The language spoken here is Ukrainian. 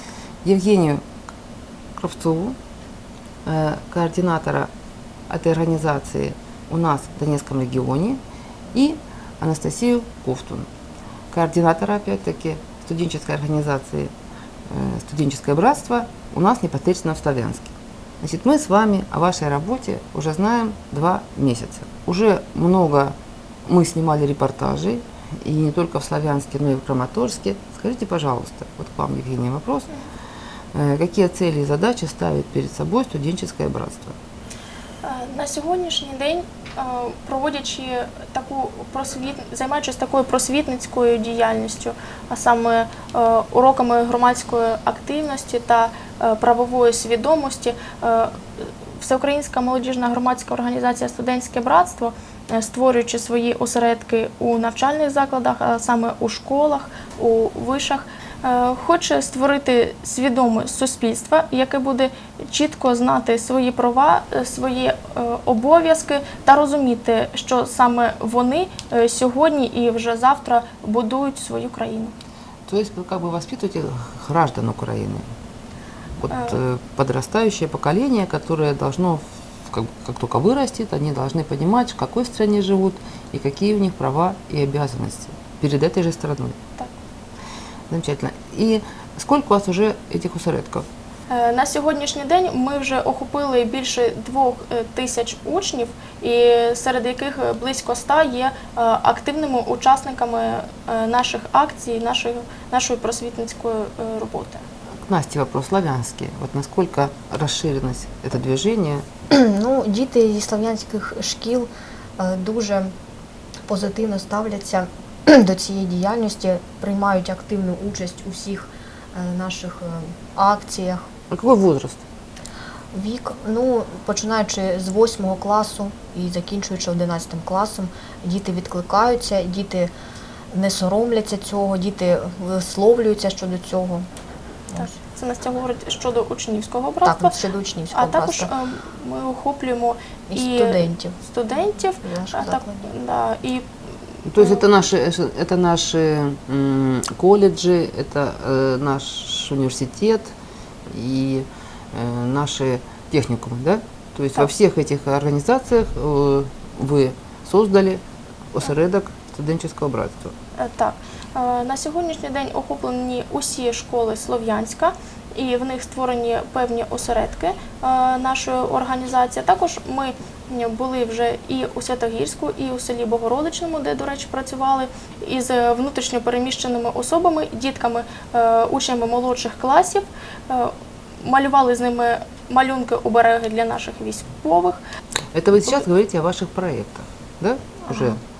Евгению Кравцову, э, координатора этой организации у нас в Донецком регионе, и Анастасию Ковтун, координатора, опять-таки, студенческой организации э, «Студенческое братство» у нас непосредственно в Славянске. Значит, мы с вами о вашей работе уже знаем два месяца. Уже много мы снимали репортажей, и не только в Славянске, но и в Краматорске. Скажите, пожалуйста, вот к вам, Евгений, вопрос. Э, Какие цели и задачи ставит перед собой студенческое братство? Е, На сьогоднішній день, е, проводячи таку просвіт, займаючись такою просвітницькою діяльністю, а саме е, уроками громадської активності та е, правової свідомості, е, Всеукраїнська молодіжна громадська організація Студентське братство, створюючи свої осередки у навчальних закладах, а саме у школах, у вишах, Е, хоче створити свідоме суспільство, яке буде чітко знати свої права, е, свої е, обов'язки та розуміти, що саме вони сьогодні і вже завтра будують свою країну. Тобто, как бы воспитывать граждан України, вот э. Э, подрастающее поколение, которое должно как, только вырастет, они должны понимать, в какой стране живут и какие у них права и обязанности перед этой же страной. Так. Замечательно. И сколько у вас уже этих усередков? Е, На сьогоднішній день ми вже охопили більше двох е, тисяч учнів, і серед яких близько ста є е, активними учасниками наших акцій, нашої, нашої просвітницької роботи. К Насте вопрос славянский. Вот насколько расширенность это движение Ну, діти зі слов'янських шкіл дуже позитивно ставляться до цієї діяльності, приймають активну участь у всіх е, наших е, акціях. А какой возраст? Вік, ну починаючи з 8 класу і закінчуючи 11 класом, діти відкликаються, діти не соромляться цього, діти висловлюються щодо цього. Так. Це Настя говорить щодо учнівського Так, братства. от ще до учнівського А також братства. е, ми охоплюємо І і студентів. студентів, наших а так, да, і Ну, то есть это наши, э, это наши колледжи, это э, наш университет и э, наши техникумы, да? То есть так. во всех этих организациях вы создали осередок студенческого братства. Так на сьогоднішній день охоплені усі школи Слов'янська, і в них створені певні осередки е, нашої організації. Також ми були вже і у Святогірську, і у селі Богородичному, де, до речі, працювали із е, внутрішньо переміщеними особами, дітками, е, учнями молодших класів. Е, малювали з ними малюнки обереги для наших військових. Это вы сейчас говорите о ваших проектах, да? Уже?